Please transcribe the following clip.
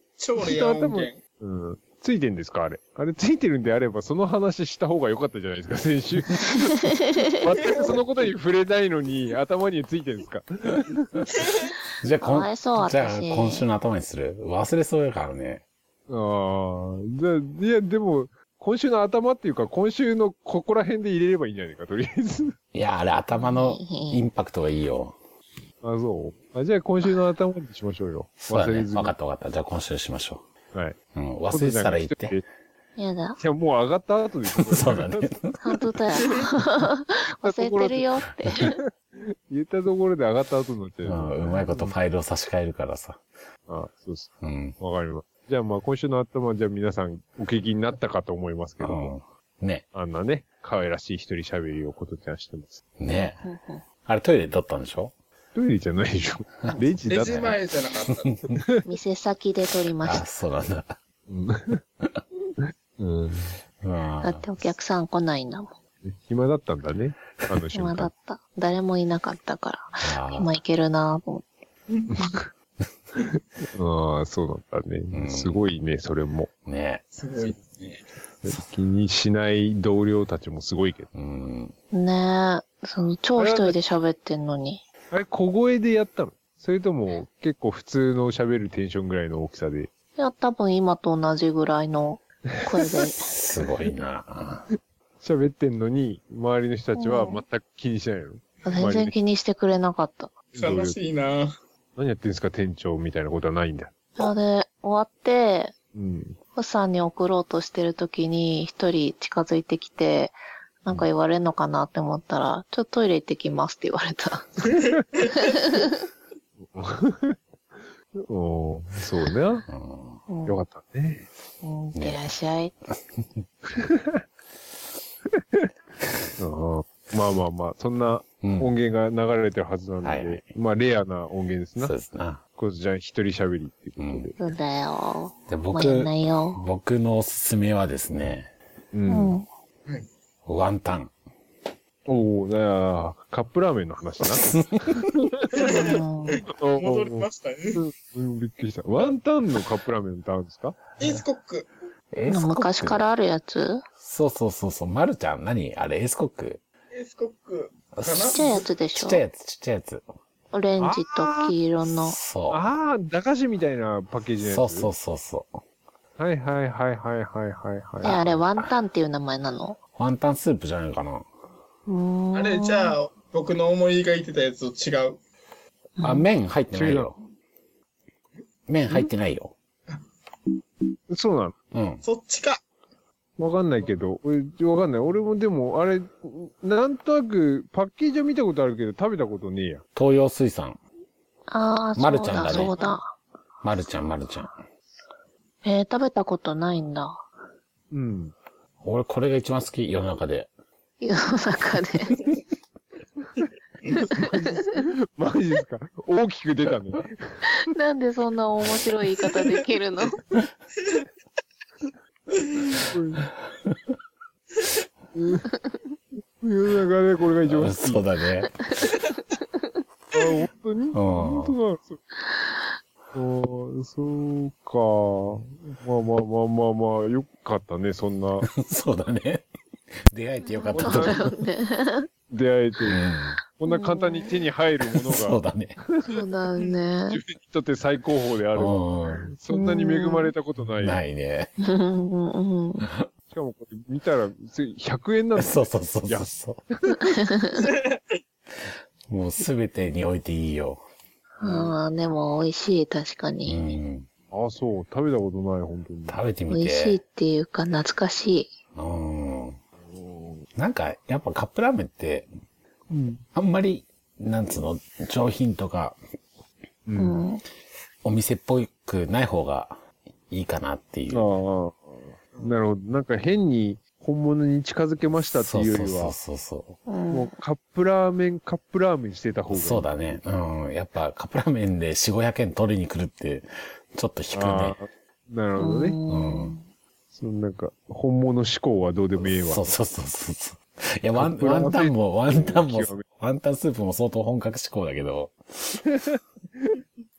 超レア音源。うん。ついてんですかあれ。あれついてるんであれば、その話した方が良かったじゃないですか、先 週。全くそのことに触れないのに、頭についてるんですか。じゃあ、かわいそうじゃあ私今週の頭にする。忘れそうやからね。ああ、いや、でも、今週の頭っていうか、今週のここら辺で入れればいいんじゃないか、とりあえず。いや、あれ頭のインパクトがいいよ。あ、そう。あ、じゃあ今週の頭にしましょうよ。そうだ忘れね。ずに。わかったわかった。じゃあ今週しましょはい。う。うん。忘れてたら言っ琴乃ちゃんが一人て。でやだ。いや、もう上がった後でしょこれ そうだね。本当だよ。忘れてるよって。言ったところで上がった後になっちゃう。うん、うまいことファイルを差し替えるからさ。あ、そうです。うん。わかります。じゃあまあ今週の頭、じゃあ皆さんお聞きになったかと思いますけうども、ん。ね。あんなね、可愛らしい一人喋りをことちゃんしてます。ね。あれトイレだったんでしょトイレじゃないでしょ。 レジだレっジて。前じゃな かった。店先で撮りましあ、た。そうなんだ。 うんうん。うんだ。ってお客さん来ないんだもん。暇だったんだね。あの瞬暇だ間っ。た。誰もいなかったから。あ今いけるなぁと思って。ああ、そうだったね。すごいね、それも。ねすごいですね。気にしない同僚たちもすごいけど。うん。ねえ。その、超一人で喋ってんのに。あれ、小声でやったのそれとも、結構普通の喋るテンションぐらいの大きさで。いや、多分今と同じぐらいの声で。すごいな。喋ってんのに、周りの人たちは全く気にしないの。全然気にしてくれなかった。同僚悲しいな何やってんですか、店長みたいなことはないんだ。それで、終わって、うん。フさんに送ろうとしてる時に、一人近づいてきて、なんか言われんのかなって思ったら、ちょっとトイレ行ってきますって言われた。おーそうね。ようんうん、かったね。うん、いってらっしゃい。うんまあまあまあ、そんなうん。音源が流れてるはずなので、はいはいまあレアな音源ですそうな。ですな。こちゃん一人喋りっていうことで。そうだよ。でも僕うやんないよ。僕のおすすめはですね、う。うんん。ワンタン。おおだからカップラーメンの 話だな。うん戻りましたね。うんびっくりした。ワンタンのカップラーメンってあるんですかエースコック。エ昔か。らあるやつそうそうそうそう。まるちゃん、何あれ、エースコック。エースコック。ちかなちっちゃいやつでしちょっちゃいやつ、ちっちゃいやつ。オレンジと黄色の。そああ、駄菓子みたいなパッケーう。ジのやつ。そうそうそうそう。はいはいはいはいはいはいはい。え、あれ、ワンタンっていう名前なのワンタンスープじゃないかな。うーん。あれ、じゃあ。あ、僕の思い描いてたやつと違う。あ、麺入ってないよ。麺入ってないよ。そうなうん。そっちか。のわかんないけど、俺わかんない。俺もでも、あれ、なんとなく、パッケージは見たことあるけど、食べたことねえや。東洋水産。ああ、そまうるちゃんだだ、ねそうだ。まるちゃん、まるちゃん。えー、食べたことないんだ。うん。俺、これが一番好き、世の中で。世の中で。 マジですか大きく出たね。なんでそんな面白い言い方できるの世の中でこれが一番好き。そうだね。あ、本当にう本当ん。だ。そああ、そうか。まあまあまあまあまあ、よかったね、そんな そうだね。出会えてよかったとそう思だう。よね。出会えて、うんこんな簡単に手に入るもの そうが、だね。そうだよ自ね。分にとって最高峰である。うそんなに恵まれたことない。ん。ないね。うんうんうん。しかもこれ見たら、つい100円なんだ。そうそうそうそうそう。もうすべてにおいていいよ。ああ、でも美味しい、確かうに。ん。ああ、そう。食べたことない、本当に。食べてみて。美味しいっていうか、懐かしい。うん。なんか、やっぱカップラーメンって、あんまり、なんつうの、上品とか、う。うんあん。お店っぽくない方がいいかなっていう。あ。なるほど。なんか変に本物に近づけましたっていうよりそうは、そうそうう、もうんカップラーメン、カップラーメンしてた方そう。がいい。そうだね。うん。やっぱカップラーメンで4、500円取りに来るって、ちょっと引くあね。あ。なるほどね。うんそのなんか、本物志向はどうでもいいわ。そうそうそうそうそう。いや、ワン、カップラーワメンンタンも、ワンタンも極め、ワンタンスープも相当本格志向だけど。え